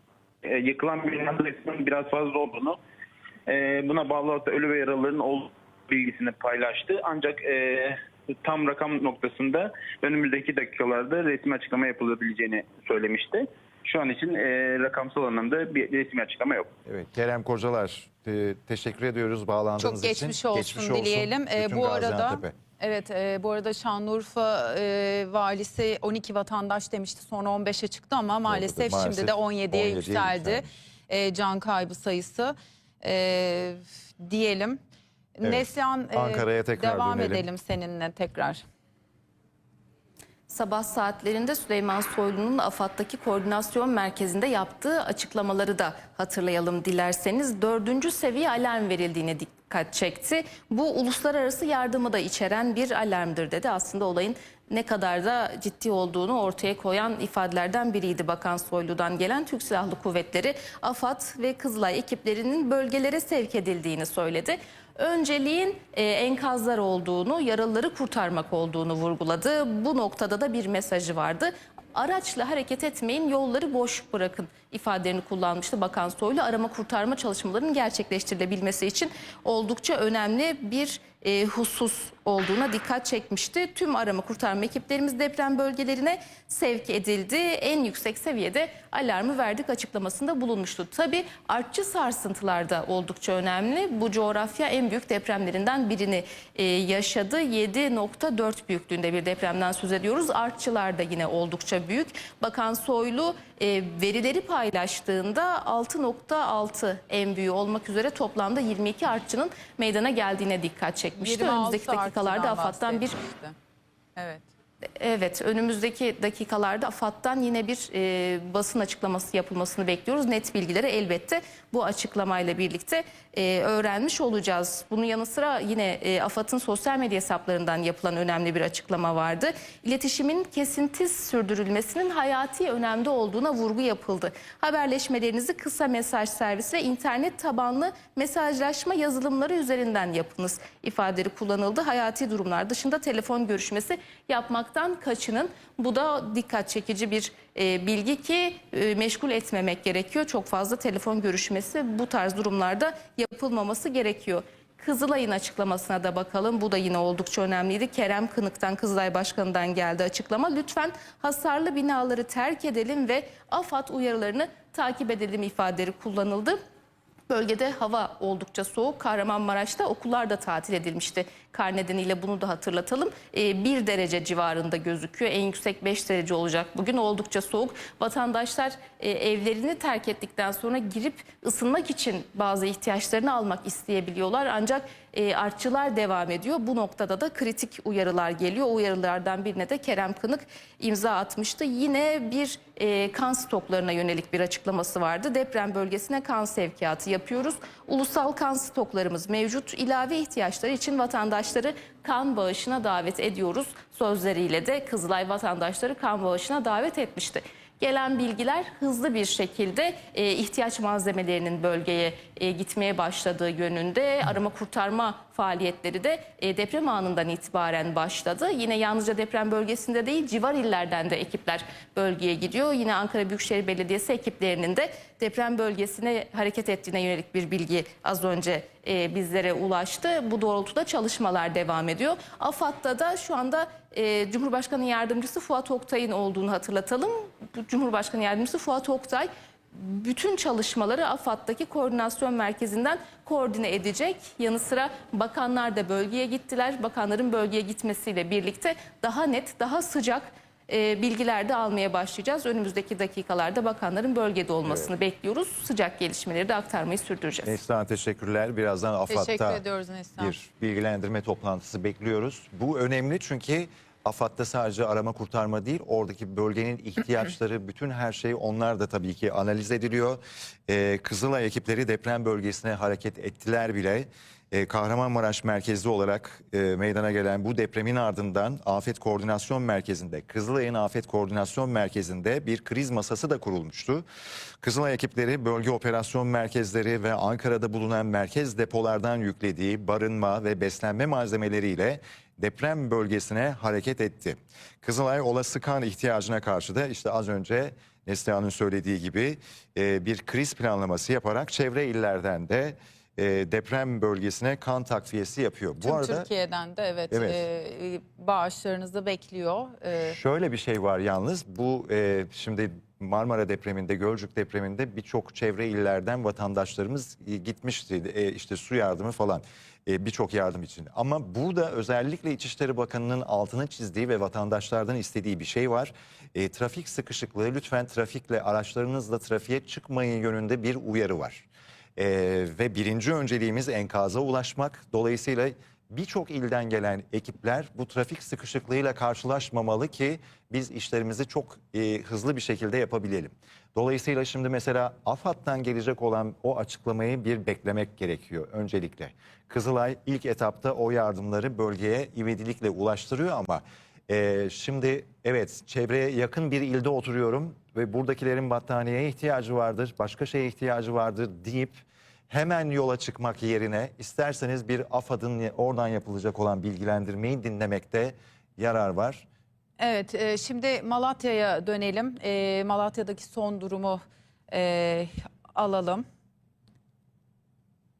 e, yıkılan binanın sayısının biraz fazla olduğunu, e, buna bağlı olarak da ölü ve yaralıların olduğu bilgisini paylaştı. Ancak e, tam rakam noktasında önümüzdeki dakikalarda resmi açıklama yapılabileceğini söylemişti. Şu an için e, rakamsal anlamda bir resmi açıklama yok. Evet Kerem Kocalar te- teşekkür ediyoruz bağlandığınız çok için. geçmiş olsun, dileyelim. E, bu arada evet e, bu arada Şanlıurfa e, valisi 12 vatandaş demişti. Sonra 15'e çıktı ama maalesef, maalesef şimdi de 17'ye 17'ye yükseldi. yükselmiş. E, can kaybı sayısı e, diyelim. Evet. Neslihan e, Ankara'ya tekrar devam dönelim. edelim seninle tekrar. Sabah saatlerinde Süleyman Soylu'nun AFAD'daki koordinasyon merkezinde yaptığı açıklamaları da hatırlayalım dilerseniz. Dördüncü seviye alarm verildiğine dikkat çekti. Bu uluslararası yardımı da içeren bir alarmdır dedi. Aslında olayın ne kadar da ciddi olduğunu ortaya koyan ifadelerden biriydi Bakan Soylu'dan gelen Türk Silahlı Kuvvetleri, AFAD ve Kızılay ekiplerinin bölgelere sevk edildiğini söyledi. Önceliğin e, enkazlar olduğunu, yaralıları kurtarmak olduğunu vurguladı. Bu noktada da bir mesajı vardı. Araçla hareket etmeyin, yolları boş bırakın ifadelerini kullanmıştı Bakan Soylu. Arama kurtarma çalışmalarının gerçekleştirilebilmesi için oldukça önemli bir e, husus olduğuna dikkat çekmişti. Tüm arama kurtarma ekiplerimiz deprem bölgelerine sevk edildi. En yüksek seviyede alarmı verdik açıklamasında bulunmuştu. Tabii artçı sarsıntılar da oldukça önemli. Bu coğrafya en büyük depremlerinden birini e, yaşadı. 7.4 büyüklüğünde bir depremden söz ediyoruz. Artçılar da yine oldukça büyük. Bakan Soylu e, verileri paylaştığında 6.6 en büyüğü olmak üzere toplamda 22 artçının meydana geldiğine dikkat çekmişti. 26 Önümüzdeki dakikalarda AFAD'dan bir. Evet. Evet, önümüzdeki dakikalarda AFAD'dan yine bir e, basın açıklaması yapılmasını bekliyoruz. Net bilgileri elbette bu açıklamayla birlikte e, öğrenmiş olacağız. Bunun yanı sıra yine e, AFAD'ın sosyal medya hesaplarından yapılan önemli bir açıklama vardı. İletişimin kesintisiz sürdürülmesinin hayati önemde olduğuna vurgu yapıldı. Haberleşmelerinizi kısa mesaj servisi ve internet tabanlı mesajlaşma yazılımları üzerinden yapınız ifadeleri kullanıldı. Hayati durumlar dışında telefon görüşmesi yapmaktan kaçının. Bu da dikkat çekici bir e, bilgi ki e, meşgul etmemek gerekiyor. Çok fazla telefon görüşmesi bu tarz durumlarda yapılmaması gerekiyor. Kızılay'ın açıklamasına da bakalım. Bu da yine oldukça önemliydi. Kerem Kınık'tan Kızılay Başkanı'ndan geldi açıklama. Lütfen hasarlı binaları terk edelim ve AFAD uyarılarını takip edelim ifadeleri kullanıldı. Bölgede hava oldukça soğuk. Kahramanmaraş'ta okullar da tatil edilmişti. Kar nedeniyle bunu da hatırlatalım. 1 derece civarında gözüküyor. En yüksek 5 derece olacak bugün. Oldukça soğuk. Vatandaşlar e, evlerini terk ettikten sonra girip ısınmak için bazı ihtiyaçlarını almak isteyebiliyorlar. Ancak e, artçılar devam ediyor. Bu noktada da kritik uyarılar geliyor. Uyarılardan birine de Kerem Kınık imza atmıştı. Yine bir e, kan stoklarına yönelik bir açıklaması vardı. Deprem bölgesine kan sevkiyatı yapıyoruz. Ulusal kan stoklarımız mevcut. İlave ihtiyaçları için vatandaşları kan bağışına davet ediyoruz. Sözleriyle de Kızılay vatandaşları kan bağışına davet etmişti. Gelen bilgiler hızlı bir şekilde e, ihtiyaç malzemelerinin bölgeye e, gitmeye başladığı yönünde arama kurtarma faaliyetleri de e, deprem anından itibaren başladı. Yine yalnızca deprem bölgesinde değil civar illerden de ekipler bölgeye gidiyor. Yine Ankara Büyükşehir Belediyesi ekiplerinin de deprem bölgesine hareket ettiğine yönelik bir bilgi az önce e, bizlere ulaştı. Bu doğrultuda çalışmalar devam ediyor. AFAD'da da şu anda e, Cumhurbaşkanı Yardımcısı Fuat Oktay'ın olduğunu hatırlatalım. Cumhurbaşkanı Yardımcısı Fuat Oktay bütün çalışmaları AFAD'daki koordinasyon merkezinden koordine edecek. Yanı sıra bakanlar da bölgeye gittiler. Bakanların bölgeye gitmesiyle birlikte daha net, daha sıcak e, bilgiler de almaya başlayacağız. Önümüzdeki dakikalarda bakanların bölgede olmasını bekliyoruz. Sıcak gelişmeleri de aktarmayı sürdüreceğiz. Neslihan teşekkürler. Birazdan Teşekkür AFAD'da ediyoruz Neslihan. bir bilgilendirme toplantısı bekliyoruz. Bu önemli çünkü AFAD'da sadece arama kurtarma değil, oradaki bölgenin ihtiyaçları, bütün her şey onlar da tabii ki analiz ediliyor. Ee, Kızılay ekipleri deprem bölgesine hareket ettiler bile. Ee, Kahramanmaraş merkezli olarak e, meydana gelen bu depremin ardından Afet Koordinasyon Merkezi'nde, Kızılay'ın Afet Koordinasyon Merkezi'nde bir kriz masası da kurulmuştu. Kızılay ekipleri bölge operasyon merkezleri ve Ankara'da bulunan merkez depolardan yüklediği barınma ve beslenme malzemeleriyle deprem bölgesine hareket etti. Kızılay olası kan ihtiyacına karşı da işte az önce Neslihan'ın söylediği gibi e, bir kriz planlaması yaparak çevre illerden de e, deprem bölgesine kan takviyesi yapıyor. Tüm Bu arada Türkiye'den de evet, Evet. e, bağışlarınızı bekliyor. E, Şöyle bir şey var yalnız bu e, şimdi Marmara depreminde, Gölcük depreminde birçok çevre illerden vatandaşlarımız e, gitmişti. E, işte su yardımı falan e, birçok yardım için. Ama burada özellikle İçişleri Bakanı'nın altını çizdiği ve vatandaşlardan istediği bir şey var. E, trafik sıkışıklığı lütfen trafikle araçlarınızla trafiğe çıkmayın yönünde bir uyarı var. E, ve birinci önceliğimiz enkaza ulaşmak. Dolayısıyla birçok ilden gelen ekipler bu trafik sıkışıklığıyla karşılaşmamalı ki biz işlerimizi çok e, hızlı bir şekilde yapabilelim. Dolayısıyla şimdi mesela AFAD'dan gelecek olan o açıklamayı bir beklemek gerekiyor öncelikle. Kızılay ilk etapta o yardımları bölgeye ivedilikle ulaştırıyor ama e, şimdi evet çevreye yakın bir ilde oturuyorum ve buradakilerin battaniyeye ihtiyacı vardır, başka şeye ihtiyacı vardır deyip hemen yola çıkmak yerine isterseniz bir AFAD'ın oradan yapılacak olan bilgilendirmeyi dinlemekte yarar var. Evet, e, şimdi Malatya'ya dönelim. E, Malatya'daki son durumu e, alalım.